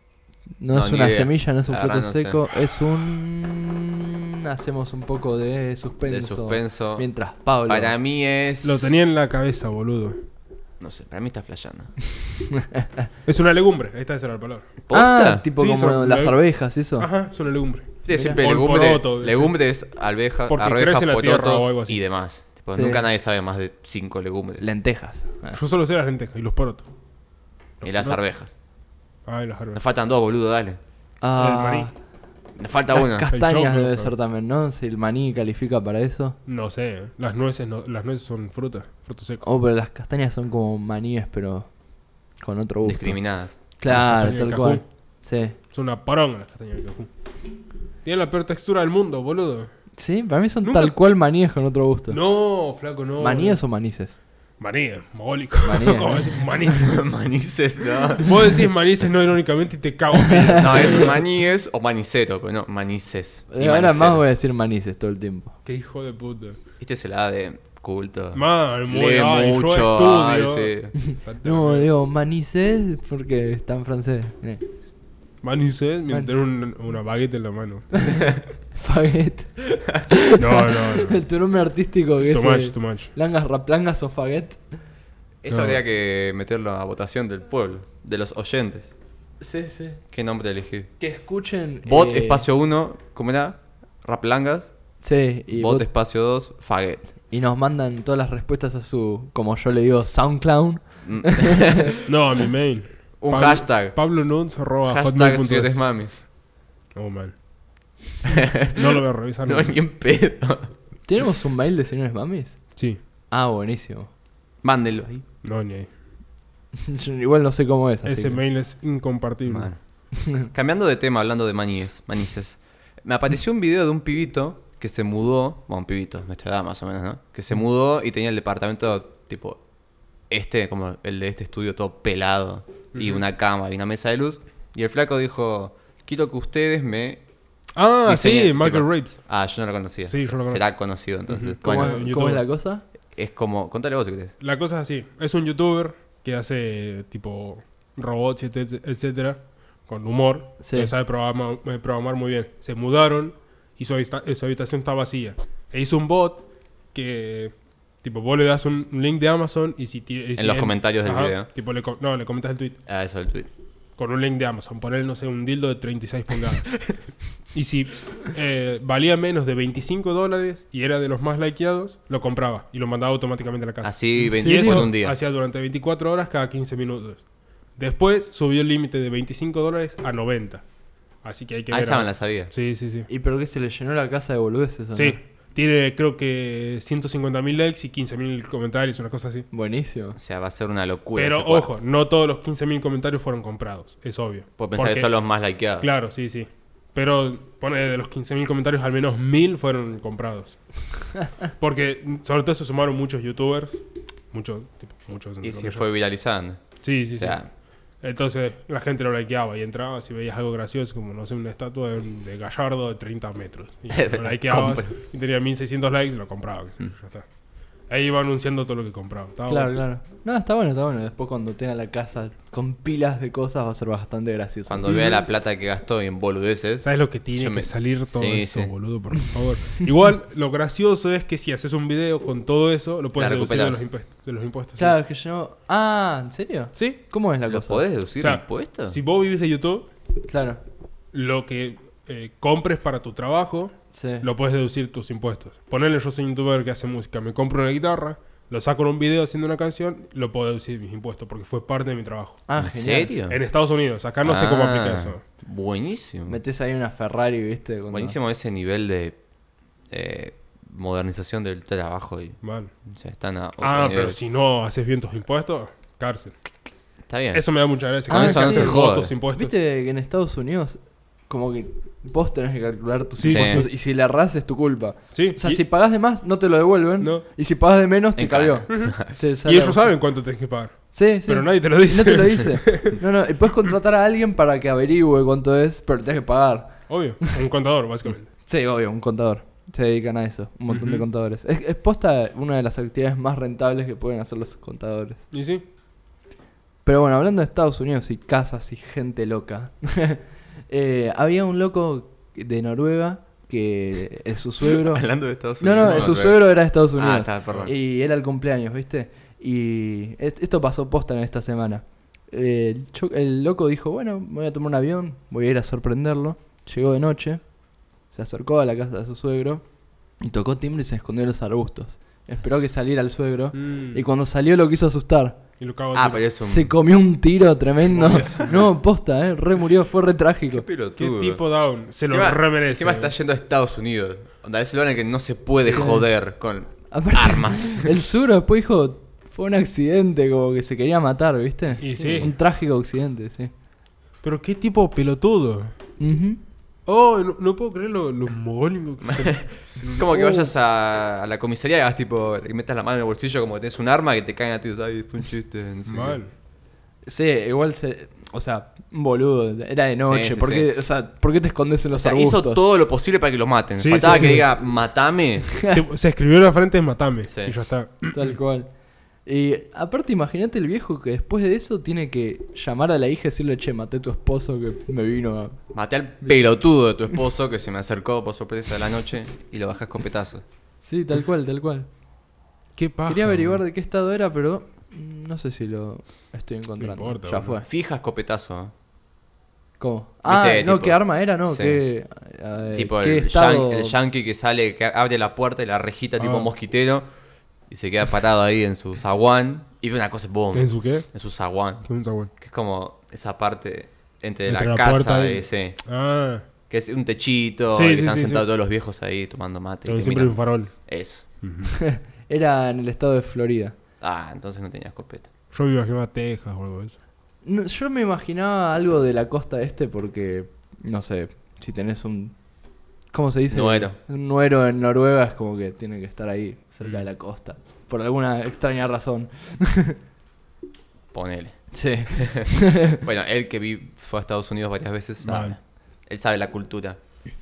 No, No, es ni una idea. semilla, no es un La fruto verdad no sé. seco, es un... Hacemos un poco de suspenso. De suspenso. Mientras Pablo... Para mí es. Lo tenía en la cabeza, boludo. No sé, para mí está flasheando. Es una legumbre, esta es la palabra. ¿Posta? Ah, tipo Sí, como son- las la- arvejas, eso. Ajá, es una legumbre. Sí, siempre O el legumbre, poroto, ¿viste? legumbres, alvejas, Porque arvejas, crece en la tierra pototos o algo así. y demás. Tipo, Sí. Nunca nadie sabe más de cinco legumbres. Lentejas. Ah. Yo solo sé las lentejas y los porotos. y las no- arvejas. Ah, y las arvejas. Nos faltan dos, boludo, dale. Ah, El maní. Nos falta las una. El castañas choclo, debe claro. ser también, ¿no? Si el maní califica para eso. No sé, eh. las nueces, no- las nueces son fruta, fruto seco. Oh, pero las castañas son como maníes, pero con otro gusto. Discriminadas. Claro, Castaña de tal cajú. cual. Sí. Son una poronga las castañas de cajú. Tienen la peor textura del mundo, boludo. Sí, para mí son Nunca- tal cual maníes con otro gusto. No, flaco, no. ¿Maníes o manices? Maníes, mogólico. Maníes. eh. ¿Cómo decís? Manices. Manices, no. Vos decís manices no irónicamente y te cago. en pedo. No, es maníes o manicero, pero no, manices. y Eh, Ahora más manicero. voy a decir manices todo el tiempo. Qué hijo de puta. Este es el A de culto. Man, muy Lee ay, yo mucho. ay, estudio. sí. No, digo manices porque está en francés. Eh, Manices, Man- mientras tener un- una baguette en la mano. Faguet. No, no, no. tu nombre artístico que Too es. much, eh, too much. Langas, raplangas o faguet. Eso No. habría que meterlo a votación del pueblo, de los oyentes. Sí, sí. ¿Qué nombre elegir? Que escuchen. Bot eh, espacio 1, ¿cómo era? Raplangas. Sí, y, bot, bot- espacio 2, Faguet. y nos mandan todas las respuestas a su, como yo le digo, SoundCloud. Mm. No, a mi mail. Un Pablo- hashtag. Pablo Nunes arroba hashtag hotmail.es. si eres mamis. Oh, man. No lo voy a revisar. No, no. ni en pedo. ¿Tenemos un mail de señores mamis? Sí, Ah, buenísimo. Mándelo ahí. no, ni ahí. Yo igual no sé cómo es. así Ese que- mail es incompartible. Man. Cambiando de tema, hablando de maníes, manices. Me apareció un video de un pibito que se mudó, bueno, un pibito, nuestra edad más o menos, ¿no? Que se mudó y tenía el departamento tipo este, como el de este estudio todo pelado y Ujú. una cama y una mesa de luz. Y el flaco dijo, quiero que ustedes me... Ah, diseñen", sí, Michael tipo- Rapes. Ah, yo no lo conocía. Sí, yo lo conozco. Será conocido entonces. Ujú. ¿Cómo, Bueno, en es, cómo es YouTube. la cosa? es como... Contale vos si querés. La cosa es así. Es un youtuber que hace tipo robots, et- et- etcétera, con humor. Sí. Que sabe programar, eh, programar muy bien. Se mudaron y su, habita- eh, su habitación está vacía. E hizo un bot que tipo vos le das un un link de Amazon y si ti- y si los en- comentarios del video. Tipo, le com- no, le comentas el tweet. Ah, eso del tweet. con un link de Amazon, poner, no sé, un dildo de 36 pulgadas. y si eh, valía menos de 25 dólares y era de los más likeados, lo compraba y lo mandaba automáticamente a la casa. Así ¿En 20 serio? por un día. hacía durante 24 horas cada 15 minutos. Después subió el límite de 25 dólares a 90. Así que hay que Ah, ver. esa a- me la sabía. Sí, sí, sí. ¿Y pero qué se le llenó la casa de boludeces? o no? Sí. Tiene creo que 150.000 likes y 15.000 comentarios, una cosa así. Buenísimo. O sea, va a ser una locura. Pero ese cuarto. ojo, no todos los 15.000 comentarios fueron comprados, es obvio. Puedo pensar que Porque- son los más likeados. Claro, sí, sí. Pero pone de los 15.000 comentarios, al menos 1.000 fueron comprados. Porque sobre todo se sumaron muchos youtubers Mucho, tipo, mucho entre Y se comillas. fue viralizando. Sí, sí, O sea, sí. Entonces la gente lo likeaba y entraba si veías algo gracioso, como no sé, una estatua de, un- de Gallardo de 30 metros. Y lo likeabas Compro. y tenía 1600 likes, lo compraba. qué sé Mm. yo, ya está. Ahí iba anunciando todo lo que compraba. Estaba Claro, Ah, bueno. claro. No, está bueno, está bueno. Después cuando tenga la casa con pilas de cosas va a ser bastante gracioso. cuando vea la plata que gastó en boludeces. ¿Sabes lo que tiene Yo que me- salir todo Sí, eso, sí. boludo? Por favor. Igual, lo gracioso es que si haces un video con todo eso, lo puedes La deducir de los, recuperás. impuestos, de los impuestos. sí. Claro, que yo... Ah, ¿en serio? ¿Sí? ¿Cómo es la ¿Lo cosa? podés deducir O sea, impuestos? Si vos vivís de YouTube, Claro. lo que eh, compres para tu trabajo, Sí. lo puedes deducir tus impuestos. Ponele, yo soy un youtuber que hace música, me compro una guitarra, lo saco en un video haciendo una canción, lo puedo deducir mis impuestos porque fue parte de mi trabajo. Ah, ¿En genial. serio? En Estados Unidos, acá no sé cómo Ah, aplica eso. Buenísimo. Metes ahí una Ferrari, ¿viste? Cuando- Buenísimo ese nivel de eh, modernización del trabajo. Y, Mal. o sea, están a otro Ah, nivel. pero si no haces bien tus impuestos, cárcel. Está bien. Eso me da mucha gracia. Ah, que eso no cárcel se vos jode. tus impuestos. ¿Viste que en Estados Unidos como que vos tenés que calcular tus Sí, impuestos sí. y si la errás es tu culpa? Sí. O sea, y, si pagás de más no te lo devuelven No. y si pagás de menos te En cayó. Te y sale- ellos saben cuánto tenés que pagar. Sí, sí. Pero nadie te lo dice. No te lo dice. No, no, y puedes contratar a alguien para que averigüe cuánto es, pero tenés que pagar. Obvio. Un contador, básicamente. Sí, obvio, un contador. Se dedican a eso, un montón de Ujú. contadores. Es, es posta una de las actividades más rentables que pueden hacer los contadores. Y sí. Pero bueno, hablando de Estados Unidos y casas y gente loca. eh, había un loco de Noruega que es su suegro. Hablando de Estados No, no, su suegro era de Estados Unidos. Ah, está, perdón. Y era el cumpleaños, ¿viste? Y est- esto pasó posta en esta semana. Eh, El, cho- el loco dijo, bueno, me voy a tomar un avión, voy a ir a sorprenderlo. Llegó de noche, se acercó a la casa de su suegro y tocó timbre y se escondió en los arbustos. Esperó que saliera el suegro Mm. y cuando salió lo quiso asustar. Y lo cago Ah, así. pero es un. Se comió un tiro tremendo. no, posta, eh, re murió, fue re trágico. Qué pelotudo. tipo down. Se lo Encima- remerece. Encima está yendo a Estados Unidos. Onda, es el lugar en el que no se puede Sí. joder con Aparte, armas. El sur después dijo, fue un accidente, como que se quería matar, ¿viste? Y sí. Un trágico accidente, sí. Pero qué tipo pelotudo. Ujú. Oh, no, no puedo creer lo, lo mogólico que son. Como que Oh. vayas a, a la comisaría y hagas tipo, y metas la mano en el bolsillo como que tenés un arma que te caen a ti. Ay, fue un chiste. no sé qué. Mal. Sí, igual se... O sea, un boludo, era de noche. Sí, sí, ¿Por, sí. Qué, o sea, ¿Por qué te escondes en O los sea, hizo arbustos? todo lo posible para que lo maten. Sí, Patada sí, que sí. diga, matame. Tipo, se escribió en la frente matame. Sí. Y ya está. Tal cual. Y aparte, imagínate el viejo que después de eso tiene que llamar a la hija y decirle, che, maté a tu esposo que me vino a... Maté al pelotudo de tu esposo que se me acercó por sorpresa de la noche y lo bajás escopetazo. Sí, tal cual, tal cual. Qué Ah. paja. Quería averiguar de qué estado era, pero mm, no sé si lo estoy encontrando. importa, ya boludo. fue. Fija escopetazo. ¿eh? ¿Cómo? Ah, no, tipo- ¿qué arma era? No, Sí. ¿qué, eh, tipo qué el, estado? yan- el yankee que sale, que abre la puerta y la rejita Ah. tipo mosquitero y se queda parado ahí en su zaguán y ve una cosa, boom, ¿En su qué? en su zaguán, ¿Qué es un zaguán? que es como esa parte entre, Entre la, la casa puerta de y- ese, Ah, que es un techito, Sí, y que sí, están sí, sentados sí. todos los viejos ahí tomando mate. y tengo te siempre un miran. farol. Eso. Era en el estado de Florida. Ah, entonces no tenía escopeta. Yo me imaginaba Texas o algo de eso. No, yo me imaginaba algo de la costa este porque, no sé, si tenés un... ¿Cómo se dice? Nuero. Un nuero en Noruega es como que tiene que estar ahí, cerca de Mm. la costa. Por alguna extraña razón. Ponele. Sí. Bueno, él que vi, fue a Estados Unidos varias veces, sabe. Mal. él sabe la cultura.